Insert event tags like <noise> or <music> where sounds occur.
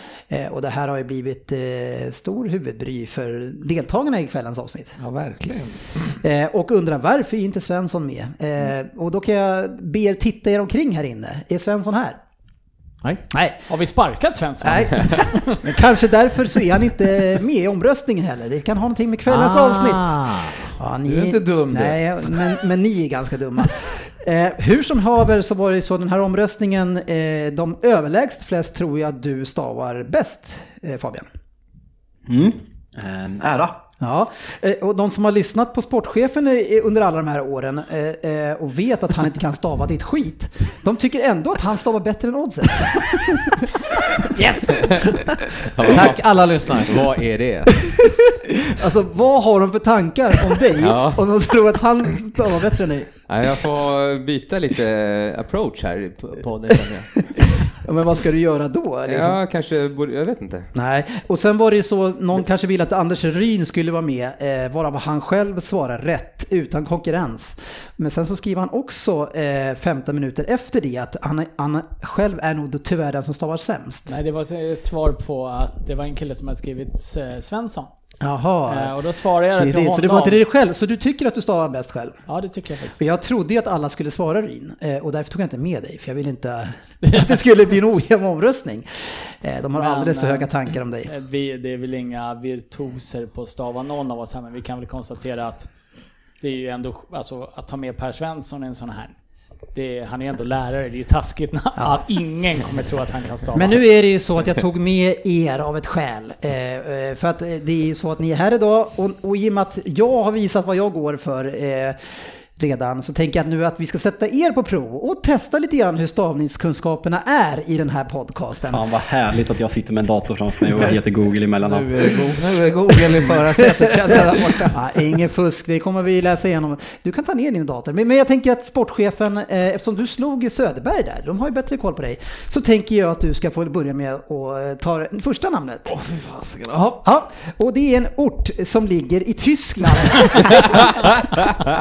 Eh, och det här har ju blivit eh, stor huvudbry för deltagarna i kvällens avsnitt. Ja, verkligen. Eh, och undrar varför är inte Svensson med? Och då kan jag be er titta er omkring här inne. Är Svensson här? Nej. Nej. Har vi sparkat Svensson? Nej, <laughs> men kanske därför så är han inte med i omröstningen heller. Det kan ha någonting med kvällens Ah. avsnitt. Ja, ni, Du är inte dum, du. Nej, men, men ni är ganska dumma. Eh, hur som haver så var det så den här omröstningen, eh, de överlägset flest tror jag du stavar bäst eh, Fabian. Mm. en ära. Ja, eh, och de som har lyssnat på sportchefen under alla de här åren eh, eh, och vet att han inte kan stava ditt skit, de tycker ändå att han stavar bättre än oddset. <laughs> Tack alla lyssnare. Vad är det? Alltså vad har de för tankar om dig Ja. om de tror att han stavar bättre än dig? Ja, jag får byta lite approach här på podden känner jag. Ja, men vad ska du göra då? Liksom? Ja, kanske borde, jag vet inte. Nej, och sen var det ju så, någon kanske ville att Anders Ryn skulle vara med, eh, varav han själv svarar rätt, utan konkurrens. Men sen så skriver han också eh, 15 minuter efter det att han, han själv är nog tyvärr den som stavar sämst. Nej, det var ett- ett svar på att det var en kille som hade skrivit eh, Svensson. Jaha. Eh, och då svarade jag Det till det. honom. Så det var inte det själv, så du tycker att du stavar bäst själv? Ja, det tycker jag faktiskt. Jag trodde ju att alla skulle svara Ryn eh, och därför tog jag inte med dig för jag ville inte <laughs> att det skulle bli en ojämn omröstning. Eh, De har Men, alldeles för höga tankar om dig. Vi, det är väl inga virtuoser på att stava någon av oss här, men vi kan väl konstatera att det är ju ändå, alltså att ta med Per Svensson i en sån här. Är, han är ändå lärare, det är taskigt när ja. ingen kommer tro att han kan stava. Men nu är det ju så att jag tog med er av ett skäl. Eh, eh, För att eh, det är ju så att ni är här idag och, och i och med att jag har visat vad jag går för eh, redan så tänker jag nu att vi ska sätta er på prov och testa lite grann hur stavningskunskaperna är i den här podcasten. Fan vad härligt att jag sitter med en dator framför mig och heter Google emellanåt. Nu är, Google, nu är Google i förarsätet känner jag där borta. <laughs> Ja, ingen fusk, det kommer vi läsa igenom. Du kan ta ner din dator. Men, men jag tänker att sportchefen, eh, eftersom du slog i Söderberg där, de har ju bättre koll på dig, så tänker jag att du ska få börja med att eh, ta det första namnet. Åh fy fasiken. Ja, och det är en ort som ligger i Tyskland. <laughs>